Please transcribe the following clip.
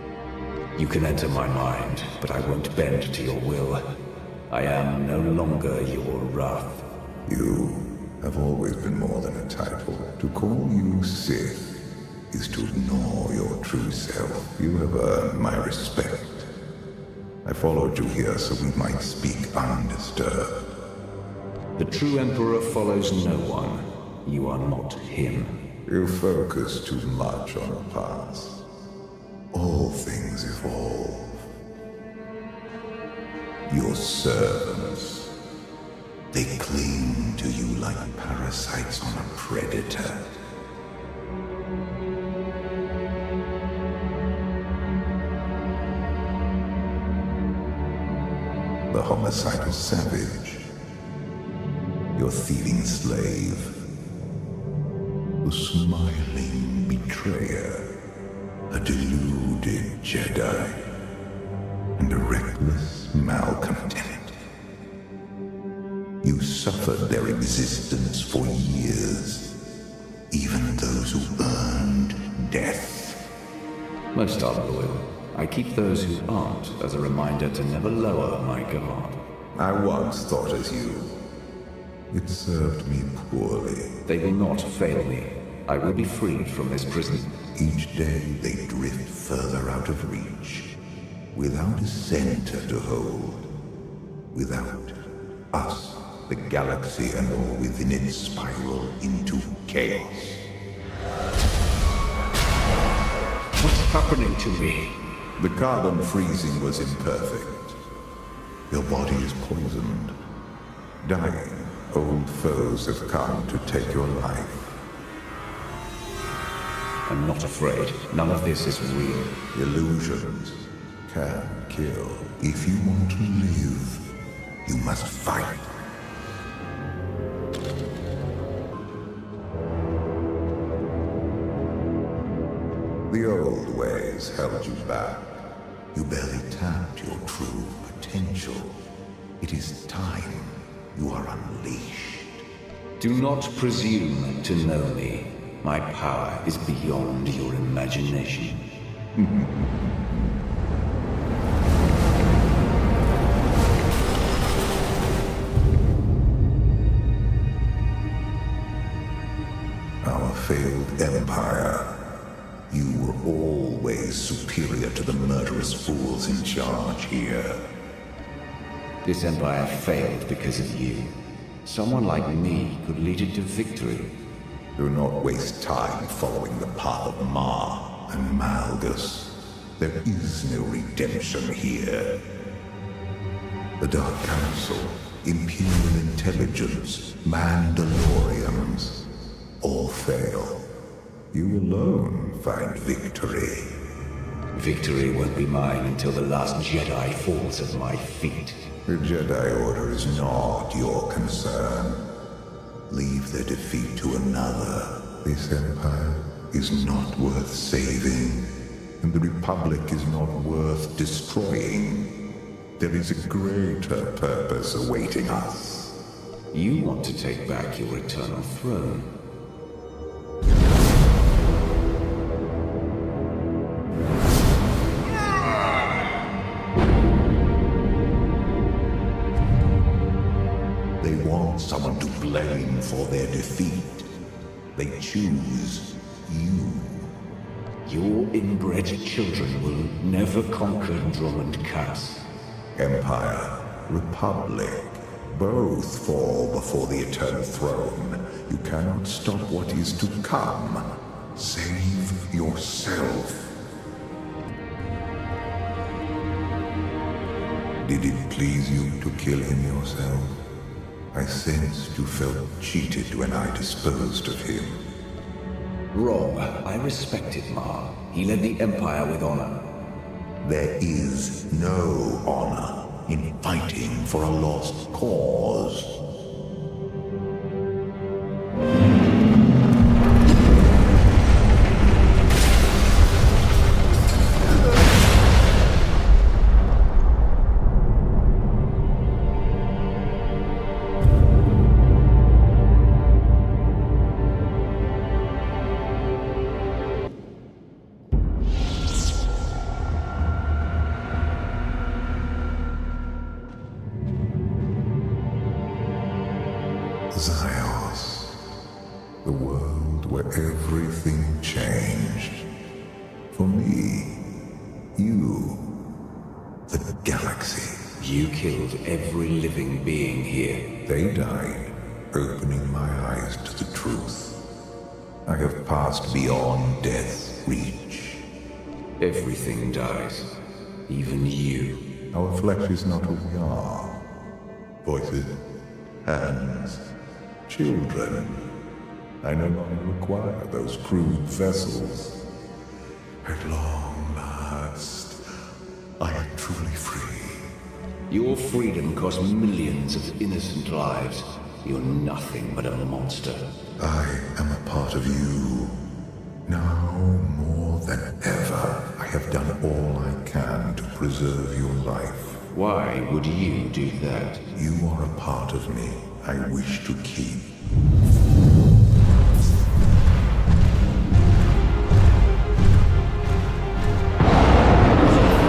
can enter my mind, but I won't bend to your will. I am no longer your wrath. You have always been more than a title. To call you Sith is to ignore your true self. You have earned my respect. I followed you here so we might speak undisturbed. The true Emperor follows no one. You are not him. You focus too much on the past. All things evolve. Your servants, they cling to you like parasites on a predator. The homicidal savage, your thieving slave, the smiling betrayer, a deluded Jedi, and a reckless malcontent. You suffered their existence for years, even those who earned death. Most are loyal. I keep those who aren't as a reminder to never lower my guard. I once thought as you. It served me poorly. They will not fail me. I will be freed from this prison. Each day they drift further out of reach, without a center to hold, without us, the galaxy and all within it spiral into chaos. What's happening to me? The carbon freezing was imperfect. Your body is poisoned. Dying, old foes have come to take your life. I'm not afraid. None of this is real. Illusions can kill. If you want to live, you must fight. The old ways held you back. You barely tapped your true potential. It is time you are unleashed. Do not presume to know me. My power is beyond your imagination. Our failed empire. You were always superior to the murderous fools in charge here. This empire failed because of you. Someone like me could lead it to victory. Do not waste time following the path of Marr and Malgus. There is no redemption here. The Dark Council, Imperial Intelligence, Mandalorians, all fail. You alone find victory. Victory won't be mine until the last Jedi falls at my feet. The Jedi Order is not your concern. Leave their defeat to another. This empire is not worth saving, and the Republic is not worth destroying. There is a greater purpose awaiting us. You want to take back your eternal throne. Blame for their defeat. They choose you. Your inbred children will never conquer Dromund Kaas. Empire, Republic, both fall before the Eternal Throne. You cannot stop what is to come. Save yourself. Did it please you to kill him yourself? I sensed you felt cheated when I disposed of him. Wrong. I respected Marr. He led the Empire with honor. There is no honor in fighting for a lost cause. Everything changed. For me, you, the galaxy. You killed every living being here. They died, opening my eyes to the truth. I have passed beyond death's reach. Everything dies. Even you. Our flesh is not who we are. Voices, hands, children. I no longer require those crude vessels. At long last, I am truly free. Your freedom cost millions of innocent lives. You're nothing but a monster. I am a part of you. Now more than ever, I have done all I can to preserve your life. Why would you do that? You are a part of me I wish to keep.